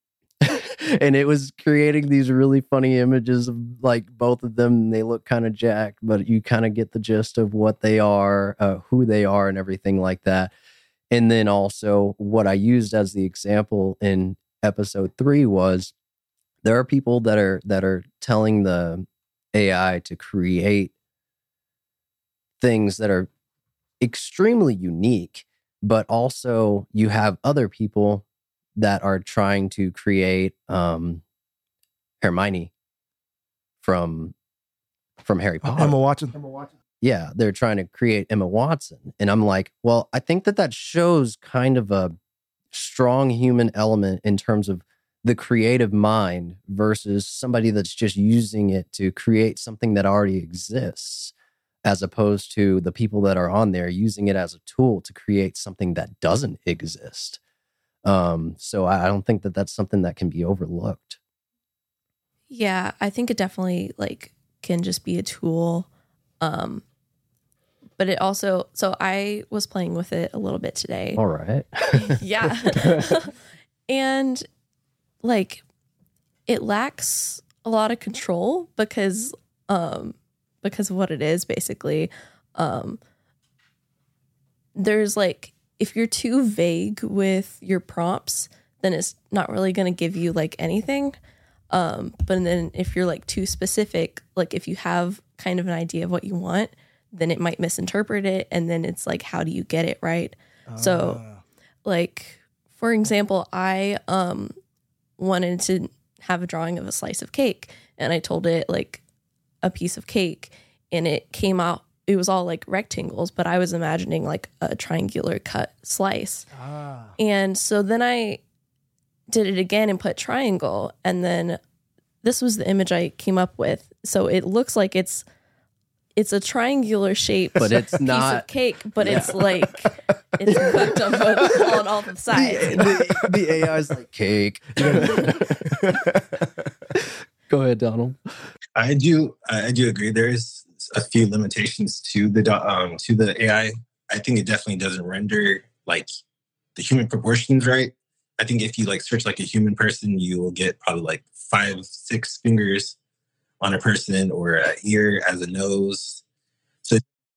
and it was creating these really funny images of like both of them. They look kind of jacked, but you kind of get the gist of what they are, uh, who they are, and everything like that. And then also, what I used as the example in episode three was there are people that are that are telling the AI to create things that are extremely unique, but also you have other people that are trying to create um, Hermione from from Harry Potter. Emma Watson. Yeah, they're trying to create Emma Watson, and I'm like, well, I think that that shows kind of a strong human element in terms of the creative mind versus somebody that's just using it to create something that already exists as opposed to the people that are on there using it as a tool to create something that doesn't exist um so i don't think that that's something that can be overlooked Yeah, I think it definitely like can just be a tool. Um but it also so I was playing with it a little bit today. all right yeah. and like it lacks a lot of control because um because of what it is basically. Um there's like if you're too vague with your prompts, then it's not really going to give you like anything. Um but then if you're like too specific, like if you have kind of an idea of what you want, then it might misinterpret it and then it's like how do you get it right? So Ah. like for example i um wanted to have a drawing of a slice of cake and i told it like a piece of cake and it came out it was all like rectangles but i was imagining like a triangular cut slice Ah. and so then i did it again and put triangle and then this was the image i came up with so it looks like it's it's a triangular shape but it's piece not of cake but it's like it's cooked on both on all the sides the, the, the ai is like cake go ahead donald I do. I do agree. There is a few limitations to the um, to the AI. I think it definitely doesn't render like the human proportions right. I think if you like search like a human person, you will get probably like five, six fingers on a person or an ear as a nose. So